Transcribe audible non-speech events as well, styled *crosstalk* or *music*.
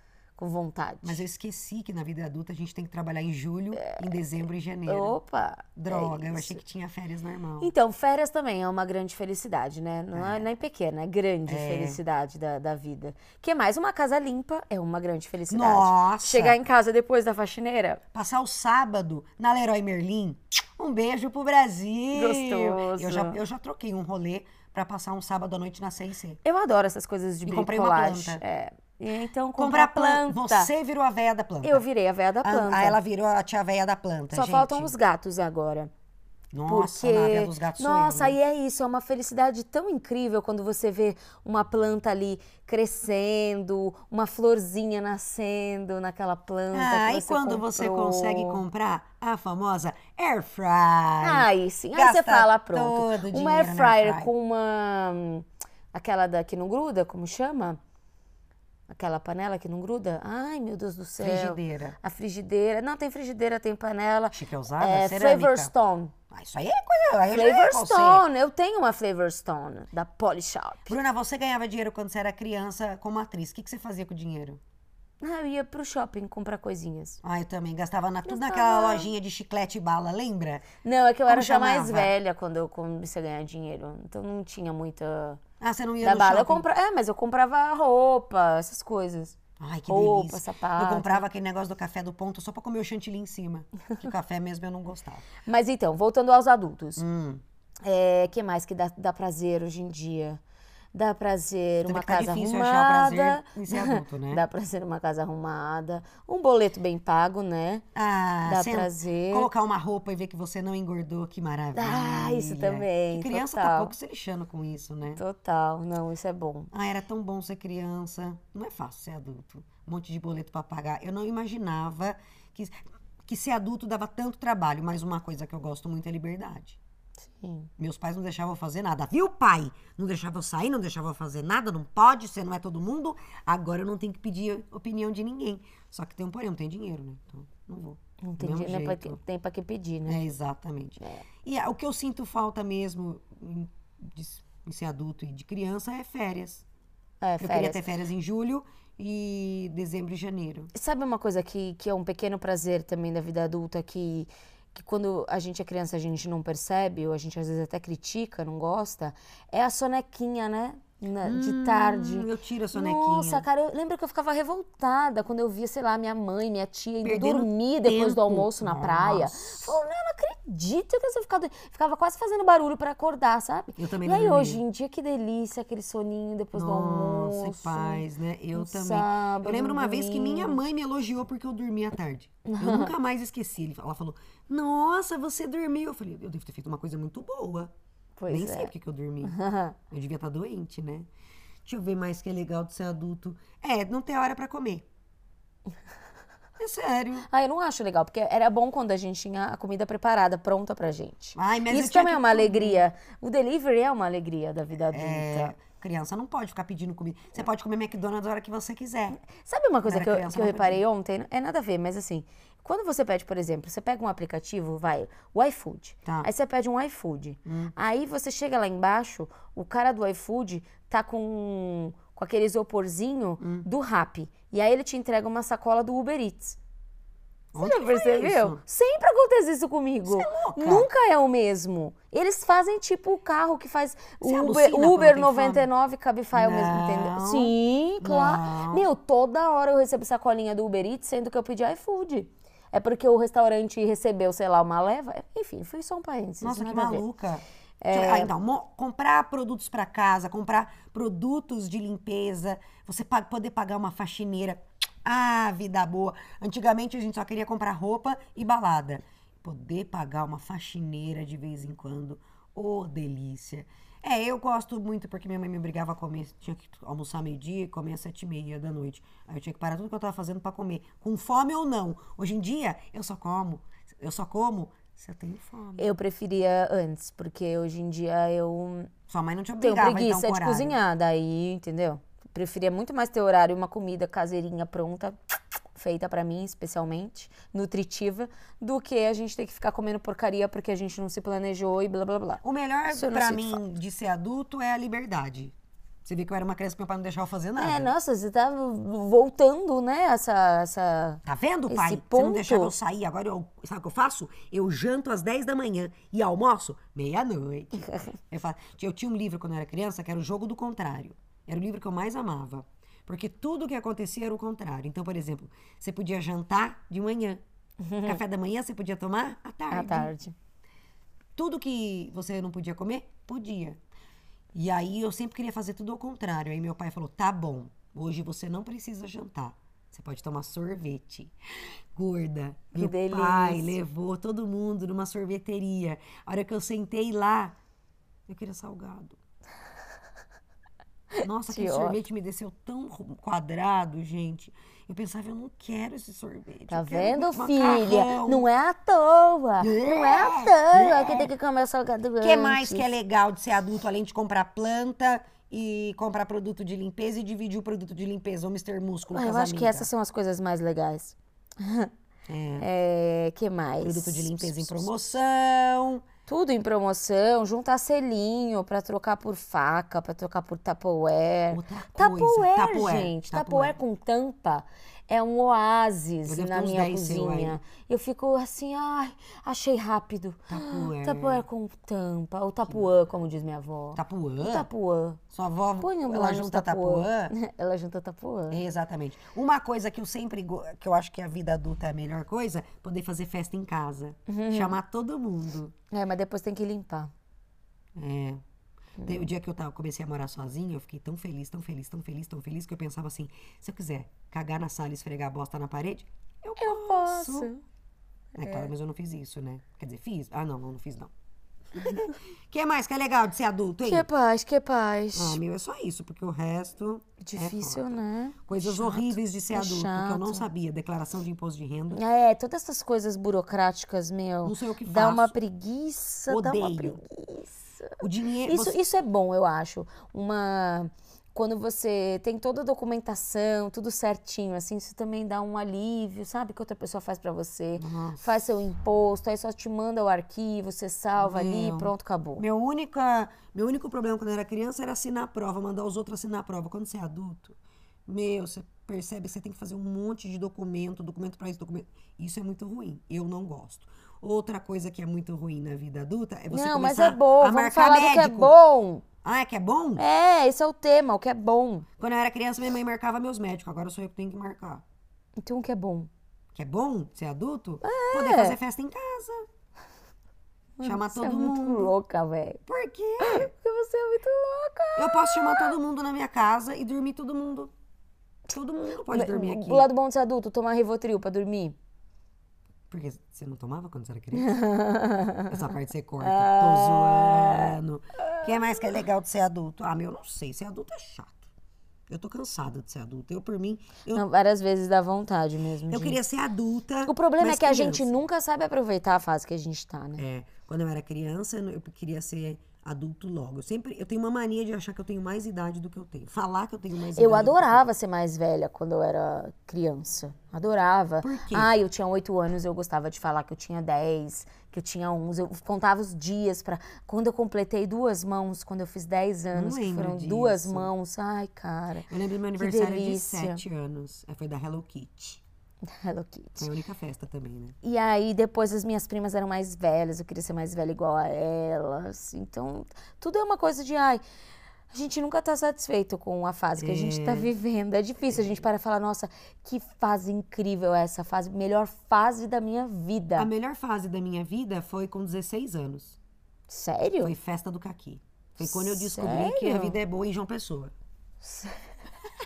com vontade. Mas eu esqueci que na vida adulta a gente tem que trabalhar em julho, em dezembro e janeiro. Opa! é Droga, eu isso. achei que tinha férias normal. Então, férias também é uma grande felicidade, né? Não é, nem pequena, é grande felicidade da, da vida. Que é mais uma casa limpa é uma grande felicidade. Nossa! Chegar em casa depois da faxineira, Passar o sábado na Leroy Merlin. Um beijo pro Brasil! Gostoso. Eu já, eu já troquei um rolê pra passar um sábado à noite na C&C. eu adoro essas coisas de E comprei uma bricolagem. planta. É. E então comprar, Comprar planta. planta. Você virou a véia da planta. Eu virei a véia da A- planta. Aí ela virou a tia véia da planta, Só gente. faltam os gatos agora. Nossa, porque... na véia dos gatos sou Nossa, eu, né? e é isso. É uma felicidade tão incrível quando você vê uma planta ali crescendo, uma florzinha nascendo naquela planta. Ah, que e quando você comprou. consegue comprar a famosa air fry? Aí sim. Aí Gasta você fala, pronto. todo o uma dinheiro air na fryer air fry. com uma. hum, Aquela da que não gruda, como chama? Aquela panela que não gruda? Ai, meu Deus do céu. Frigideira. A frigideira. Não, tem frigideira, tem panela. Xícara usada, é, cerâmica. Flavor Stone. Ah, isso aí é coisa... Aí já é Flavor você. Stone. Eu tenho uma Flavor Stone da Polishop. Bruna, você ganhava dinheiro quando você era criança como atriz. O que, que você fazia com o dinheiro? Ah, eu ia pro shopping comprar coisinhas. Ah, eu também gastava na, tudo Gastava. naquela lojinha de chiclete e bala, lembra? Não, é que eu Como era já mais chamava? velha quando eu comecei a ganhar dinheiro. Então não tinha muita. Ah, você não ia Da no bala. Eu shopping? compra... É, mas eu comprava roupa, essas coisas. Ai, que Roupa, delícia. sapato. Eu comprava aquele negócio do café do ponto só pra comer o chantilly em cima. *laughs* Porque o café mesmo eu não gostava. Mas então, voltando aos adultos. Hum. É, que mais que dá, dá prazer hoje em dia? Dá prazer Tudo uma que tá casa difícil achar o prazer arrumada. em ser adulto, *laughs* né? Dá prazer uma casa arrumada. Um boleto bem pago, né? Ah, Dá sen- prazer. Colocar uma roupa e ver que você não engordou, que maravilha. Ah, isso também, Que criança tá total. pouco se lixando com isso, né? Total. Não, isso é bom. Ah, era tão bom ser criança. Não é fácil ser adulto. Um monte de boleto pra pagar. Eu não imaginava que, que ser adulto dava tanto trabalho, mas uma coisa que eu gosto muito é liberdade. Sim. Meus pais não deixavam eu fazer nada. Viu, pai? Não deixava eu sair, não deixava eu fazer nada, não pode, você não é todo mundo. Agora eu não tenho que pedir opinião de ninguém. Só que tem um porém, eu não tenho dinheiro, né? Então, não vou. Não Do tem, mesmo di- né, pra jeito. que- tem pra que pedir, né? É, exatamente. É. E ah, o que eu sinto falta mesmo em, de s- em ser adulto e de criança é férias. É, Eu queria férias. ter férias em julho e dezembro e janeiro. Sabe uma coisa que, que é um pequeno prazer também da vida adulta que, que quando a gente é criança a gente não percebe, ou a gente às vezes até critica, não gosta? É a sonequinha, né? Na- de tarde. Hum, eu tiro a sonequinha. Nossa, cara, eu lembro que eu ficava revoltada quando eu via, sei lá, minha mãe, minha tia indo Perdendo dormir depois do tempo. almoço na praia. Nossa. Falou, não, eu não acredito que você ficava. Ficava quase fazendo barulho pra acordar, sabe? Eu também E não aí, dormia. hoje em dia, que delícia aquele soninho depois do almoço. Nossa, que paz, né? Eu um também. sábado, Eu lembro um uma vez que minha mãe me elogiou porque eu dormi à tarde. *laughs* Eu nunca mais esqueci. Ele- Ela falou: Nossa, você dormiu. Eu falei: Eu devo ter feito uma coisa muito boa. Pois Nem é. sei porque que eu dormi. Eu devia estar doente, né? Deixa eu ver mais que é legal de ser adulto. É, não ter hora pra comer. É sério. *laughs* Ah, eu não acho legal, porque era bom quando a gente tinha a comida preparada, pronta pra gente. Ai, mas eu Isso tinha também que é uma alegria. O delivery é uma alegria da vida adulta. É, criança não pode ficar pedindo comida. Você pode comer McDonald's a hora que você quiser. Sabe uma coisa era que eu, criança, assim. que eu não reparei ontem? É nada a ver, mas assim, quando você pede, por exemplo, você pega um aplicativo, vai, o iFood. Tá. Hum. Aí você pede um iFood. Aí você chega lá embaixo, o cara do iFood tá com, com aquele isoporzinho Hum. do Rap. E aí ele te entrega uma sacola do Uber Eats. Onde Você que já foi percebeu? isso? Sempre acontece isso comigo. Você é louca? Nunca é o mesmo. Eles fazem tipo o carro que faz Você o alucina Uber, quando Uber tem 99 e Cabify ao mesmo Não. tempo. Sim, claro. Não. Meu, toda hora eu recebo sacolinha do Uber Eats, sendo que eu pedi iFood. É porque o restaurante recebeu, sei lá, uma leva. Enfim, fui só um parênteses. Nossa, que nada a ver. É. maluca. Deixa eu- Ah, então, mo- comprar produtos pra casa, comprar produtos de limpeza, você pa- poder pagar uma faxineira. Ah, vida boa. Antigamente a gente só queria comprar roupa e balada. Poder pagar uma faxineira de vez em quando. Ô, delícia. É, eu gosto muito porque minha mãe me obrigava a comer. Tinha que almoçar meio-dia e comer às sete e meia da noite. Aí eu tinha que parar tudo que eu tava fazendo pra comer. Com fome ou não. Hoje em dia, eu só como. Eu só como se eu tenho fome. Eu preferia antes, porque hoje em dia eu Sua mãe não te tenho obrigava, então, preguiça de com horário. cozinhar, daí, entendeu? Preferia muito mais ter horário e uma comida caseirinha pronta, feita pra mim, especialmente, nutritiva, do que a gente ter que ficar comendo porcaria porque a gente não se planejou e blá blá blá. O melhor Isso eu não pra sinto mim de ser adulto é a liberdade. Você vê que eu era uma criança que meu pai não deixava eu fazer nada. É, nossa, você tá voltando, né? Essa. essa... Tá vendo, Esse pai? Você não ponto- deixava eu sair. Agora, eu, sabe o que eu faço? Eu janto às 10 da manhã e almoço *laughs* meia-noite. eu, fa- eu tinha um livro quando eu era criança que era o Jogo do Contrário. Era o livro que eu mais amava. Porque tudo o que acontecia era o contrário. Então, por exemplo, você podia jantar *laughs* de manhã. Café da manhã você podia tomar à À tarde. tudo que você não podia comer, podia. E aí eu sempre queria fazer tudo ao contrário. Aí meu pai falou: tá bom, hoje você não precisa jantar. Você pode tomar sorvete. Gorda. Que meu pai delícia. levou todo mundo numa sorveteria. A hora que eu sentei lá, eu queria salgado. *laughs* Nossa, Que aquele ótimo. sorvete me desceu tão ru- quadrado, gente. Eu pensava, eu não quero esse sorvete. Tá eu quero vendo, um filha? macarrão. Não é à toa. Não é à toa que tem que comer o salgado Ah, O que mais que é legal de ser adulto, além de comprar planta e comprar produto de limpeza e dividir o produto de limpeza, ou Mr. Músculo, Ah, com eu as acho que amigas? essas são as coisas mais legais. É, É, que mais? Produto de limpeza em promoção. Tudo em promoção, juntar selinho pra trocar por faca, pra trocar por Tupperware. Outra coisa. Tupperware, É. gente. Tupperware com tampa é um Eu oásis devo ter na uns minha 10 seu aí. cozinha. Eu fico assim, ai, achei rápido. Tupperware. Tupperware com tampa, ou tapuã, como diz minha avó. Tapuã? Tapuã. Sua avó, Põe um ela lá no junta tapuã? *laughs* Ela junta tapuã. É, Exatamente. Uma coisa que eu sempre, go- que eu acho que a vida adulta é a melhor coisa, poder fazer festa em Uhum. casa. Chamar todo mundo. É, mas depois tem que limpar. É. Tem O dia que eu tava, comecei a morar sozinha, eu fiquei tão feliz, tão feliz, tão feliz, tão feliz, que eu pensava assim: se eu quiser cagar na sala e esfregar a bosta na parede, eu, Eu posso. É, claro, mas eu não fiz isso, né? Quer dizer, fiz? Ah, não, não, não fiz, não. *laughs* O que mais que é legal de ser adulto, hein? Que paz, que paz. Ah, meu, é só isso, porque o resto. é Difícil, foda. né? Coisas Chato. horríveis de ser é adulto, que eu não chato. sabia. Declaração de imposto de renda. É, todas essas coisas burocráticas, meu. Não sei o que Dá uma faço. preguiça, dá uma Odeio. preguiça. O dinheiro. Isso, você- isso é bom, eu acho. Uma. Quando você tem toda a documentação, tudo certinho, assim, isso também dá um alívio, sabe? Que outra pessoa faz pra você. Nossa. Faz seu imposto, aí só te manda o arquivo, você salva ali, Meu. pronto, acabou. Meu, única, meu único problema quando eu era criança era assinar a prova, mandar os outros assinar a prova. Quando você é adulto, meu, você percebe que você tem que fazer um monte de documento, documento pra isso, documento. Isso é muito ruim. Eu não gosto. Outra coisa que é muito ruim na vida adulta é você Não, começar mas é bom, a vamos marcar falar médico. do que é bom. Ah, é que é bom? É, esse é o tema, o que é bom. Quando eu era criança, minha mãe marcava meus médicos. Agora sou eu que tenho que marcar. Então o que é bom? Que é bom ser adulto? Poder fazer festa em casa. Chamar Você é todo muito mundo. louca, velho. Por quê? Porque você é muito louca. Eu posso chamar todo mundo na minha casa e dormir todo mundo. Todo mundo pode dormir aqui. O lado bom de ser adulto, tomar Rivotril pra dormir. Porque você não tomava quando você *laughs* era criança? Essa parte você corta. Ah. Tô zoando. O que mais que é legal de ser adulto? Ah, meu, eu não sei. Ser adulto é chato. Eu tô cansada de ser adulta. Eu, por mim, eu, Não, várias vezes dá vontade mesmo. eu de- queria ser adulta. O problema é mas que a gente criança. nunca sabe aproveitar a fase que a gente tá, né? É, quando eu era criança, eu não- eu queria ser adulto logo. Eu sempre, eu tenho uma mania de achar que eu tenho mais idade do que eu tenho. Falar que eu tenho mais idade. do Eu que adorava ser mais velha quando eu era criança. Adorava. Por quê? Ah, eu tinha oito anos, eu gostava de falar que eu tinha 10, que eu tinha 11. Eu contava os dias pra. Quando eu completei duas mãos, quando eu fiz 10 anos, que lembro foram duas disso. mãos. Ai, cara. Eu lembro do meu aniversário de delícia. 7 anos. Aí Foi da Hello Kitty. Hello Kitty. Foi a única festa também, né? E aí, depois as minhas primas eram mais velhas, eu queria ser mais velha igual a elas. Então, tudo é uma coisa de, ai, a gente nunca tá satisfeito com a fase que a gente tá vivendo. É difícil a gente para e falar, nossa, que fase incrível essa fase, melhor fase da minha vida. A melhor fase da minha vida foi com 16 anos. Sério? Foi festa do caqui. Foi quando eu descobri que a Sério? vida é boa em João Pessoa.